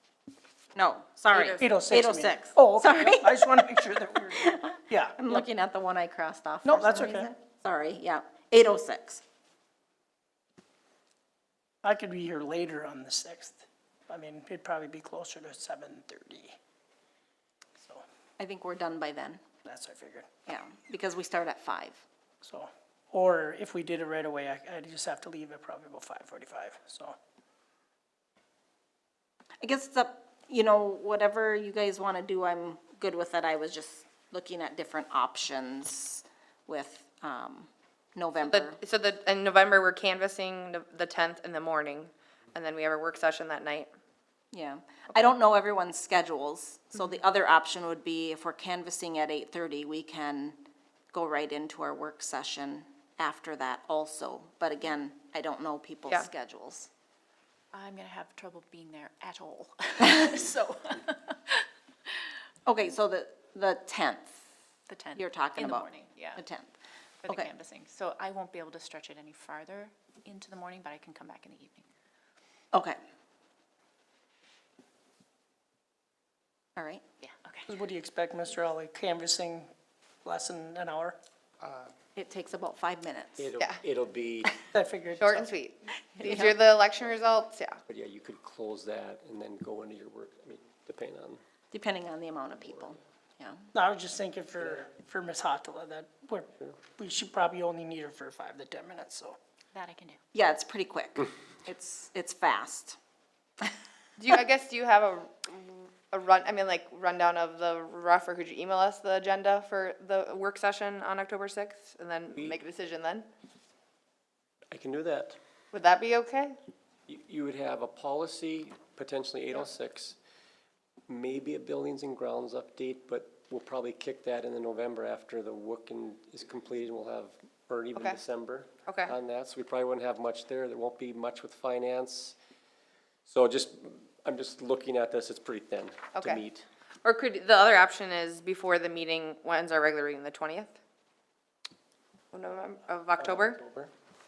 No, sorry. 806, you mean. 806. Oh, okay. Sorry. Yep, I just want to make sure that we're, yeah. I'm looking at the one I crossed off. No, for that's some okay. reason. Sorry, yeah, 806. I could be here later on the 6th. I mean, it'd probably be closer to 7:30. So I think we're done by then, that's what I figured. yeah, because we start at 5. So, or if we did it right away, I- I'd just have to leave at probably about 5:45, so. I guess it's up, you know, whatever you guys want to do, I'm good with it. I was just looking at different options with um, November. But, so the, in November, we're canvassing the- the tenth in the morning, and then we have a work session that night. Yeah, I don't know everyone's schedules, so the other option would be if we're canvassing at eight-thirty, we can go right into our work session after that also, but again, I don't know Yeah. people's schedules. I'm gonna have trouble being there at all, so, Okay, so the, the tenth the 10th. you're talking In the about? morning, yeah, The tenth, for the okay. canvassing. So I won't be able to stretch it any farther into the morning, but I can come back in the evening. okay. All right, Yeah, okay. What do you expect, Mr. Ali? Canvassing less than an hour? it takes about five minutes. It'll, Yeah. it'll be, I figured. Short and sweet. These are the election results, yeah. but yeah, you could close that and then go into your work, I mean, depending on, Depending on the amount of people, yeah. No, I was just thinking for, for Ms. Hotela, that we're, we should probably only need her for five to 10 minutes, so. That I can do. Yeah, it's pretty quick. It's, it's fast. Do you, I guess, do you have a, a run, I mean, like rundown of the rough, or could you email us the agenda for the work session on October sixth? And then make a decision then? I can do that. Would that be okay? You, you would have a policy, potentially eight oh six, maybe a buildings and grounds update, but we'll probably kick that in the November after the work and is completed, we'll have, or even Okay. December. Okay. On that, so we probably wouldn't have much there, there won't be much with finance. So just, I'm just looking at this, it's pretty thin Okay. to meet. Or could, the other option is before the meeting, when's our regular meeting, the twentieth? Of November, of October? Over.